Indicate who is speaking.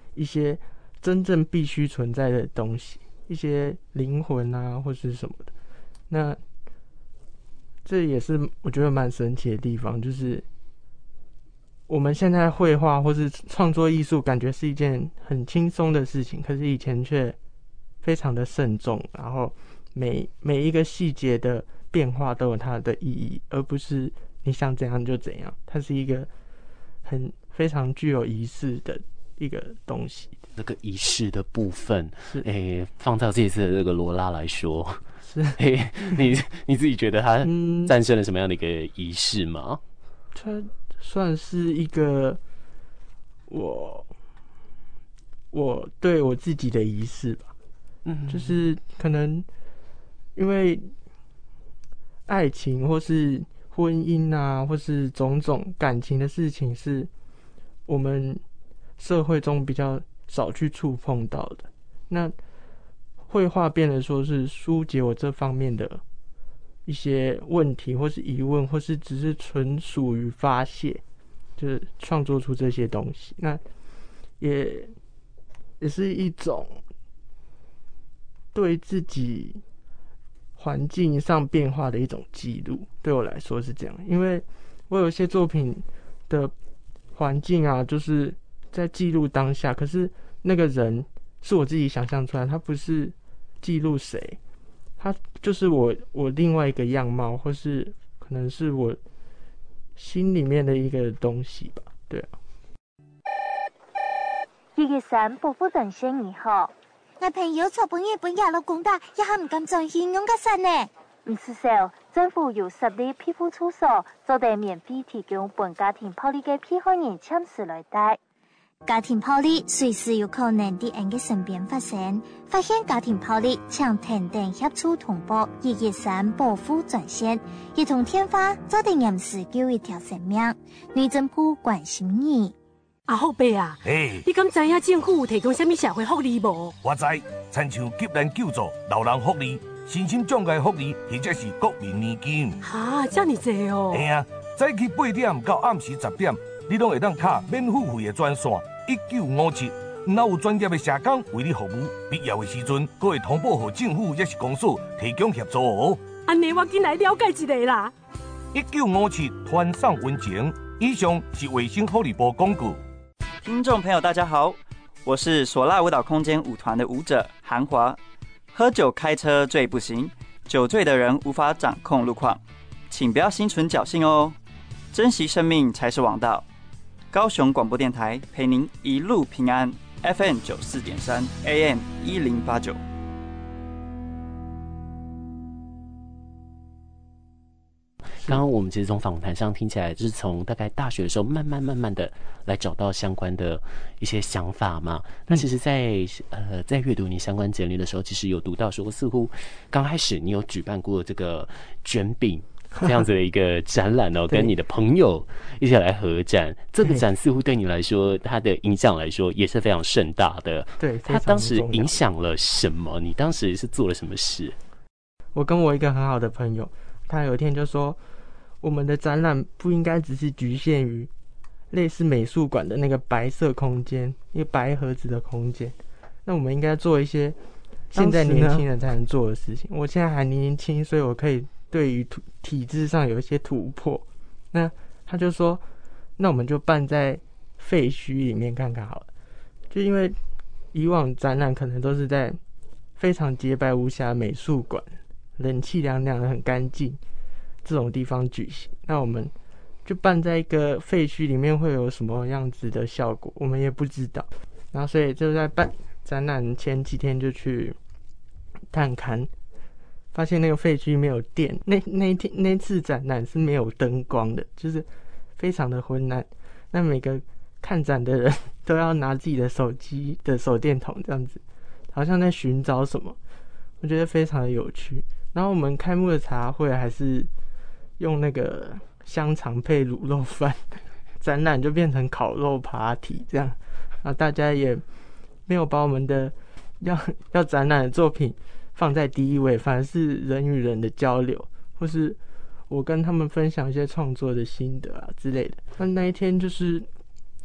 Speaker 1: 一些真正必须存在的东西，一些灵魂啊，或是什么的。那这也是我觉得蛮神奇的地方，就是我们现在绘画或是创作艺术，感觉是一件很轻松的事情，可是以前却非常的慎重，然后每每一个细节的变化都有它的意义，而不是你想怎样就怎样。它是一个很非常具有仪式的一个东西。
Speaker 2: 那个仪式的部分，是诶，放到这次的这个罗拉来说。是，嘿，你你自己觉得他战胜了什么样的一个仪式吗？
Speaker 1: 它算是一个我我对我自己的仪式吧。嗯，就是可能因为爱情或是婚姻啊，或是种种感情的事情，是我们社会中比较少去触碰到的。那绘画变得说是疏解我这方面的一些问题，或是疑问，或是只是纯属于发泄，就是创作出这些东西。那也也是一种对自己环境上变化的一种记录。对我来说是这样，因为我有一些作品的环境啊，就是在记录当下，可是那个人是我自己想象出来，他不是。记录谁？他就是我，我另外一个样貌，或是可能是我心里面的一个东西吧。对啊。
Speaker 3: 一月三，伯父等先以后。
Speaker 4: 我朋友从半夜半夜到公大，也还唔敢转信用卡上呢。
Speaker 3: 唔是少，政府有设立庇护处所，做得免费提供本家庭暴力嘅被害人签署来带。
Speaker 4: 家庭暴力随时有可能在人嘅身边发生，发现家庭暴力，请停电协助通报一一三保护专线，一同天花做定临时救一条生命。内政部关心你。
Speaker 5: 阿福伯啊，
Speaker 6: 嘿，
Speaker 5: 你敢知影政府有提供什么社会福利无？
Speaker 6: 我知，亲像急难救助、老人福利、身心障碍福利，或者是国民年金。
Speaker 5: 哈，这么济哦。
Speaker 6: 嘿啊，早起八点到暗时十点。你拢会当卡免付费的专线一九五七，若有专业的社工为你服务，必要的时阵，搁会通报给政府，也是公司提供协助哦。
Speaker 5: 安尼我进来了解一下啦。
Speaker 6: 一九五七团上温情，以上是卫生福利部广告。
Speaker 7: 听众朋友，大家好，我是唢呐舞蹈空间舞团的舞者韩华。喝酒开车醉不行，酒醉的人无法掌控路况，请不要心存侥幸哦，珍惜生命才是王道。高雄广播电台陪您一路平安，FM 九四点三，AM 一零八九。
Speaker 2: 刚刚我们其实从访谈上听起来，就是从大概大学的时候，慢慢慢慢的来找到相关的一些想法嘛。那其实在，在呃在阅读你相关简历的时候，其实有读到说，似乎刚开始你有举办过这个卷饼。这样子的一个展览哦，跟你的朋友一起来合展，这个展似乎对你来说，它的影响来说也是非常盛大的。
Speaker 1: 对，
Speaker 2: 它当时影响了什么？你当时是做了什么事？
Speaker 1: 我跟我一个很好的朋友，他有一天就说，我们的展览不应该只是局限于类似美术馆的那个白色空间，一个白盒子的空间。那我们应该做一些现在年轻人才能做的事情。我现在还年轻，所以我可以。对于体体制上有一些突破，那他就说，那我们就办在废墟里面看看好了。就因为以往展览可能都是在非常洁白无瑕美术馆，冷气凉凉的很干净这种地方举行，那我们就办在一个废墟里面会有什么样子的效果，我们也不知道。然后所以就在办展览前几天就去探勘。发现那个废墟没有电，那那天那次展览是没有灯光的，就是非常的昏暗。那每个看展的人都要拿自己的手机的手电筒，这样子，好像在寻找什么，我觉得非常的有趣。然后我们开幕的茶会还是用那个香肠配卤肉饭，展览就变成烤肉扒蹄这样，然后大家也没有把我们的要要展览的作品。放在第一位，反而是人与人的交流，或是我跟他们分享一些创作的心得啊之类的。那那一天就是，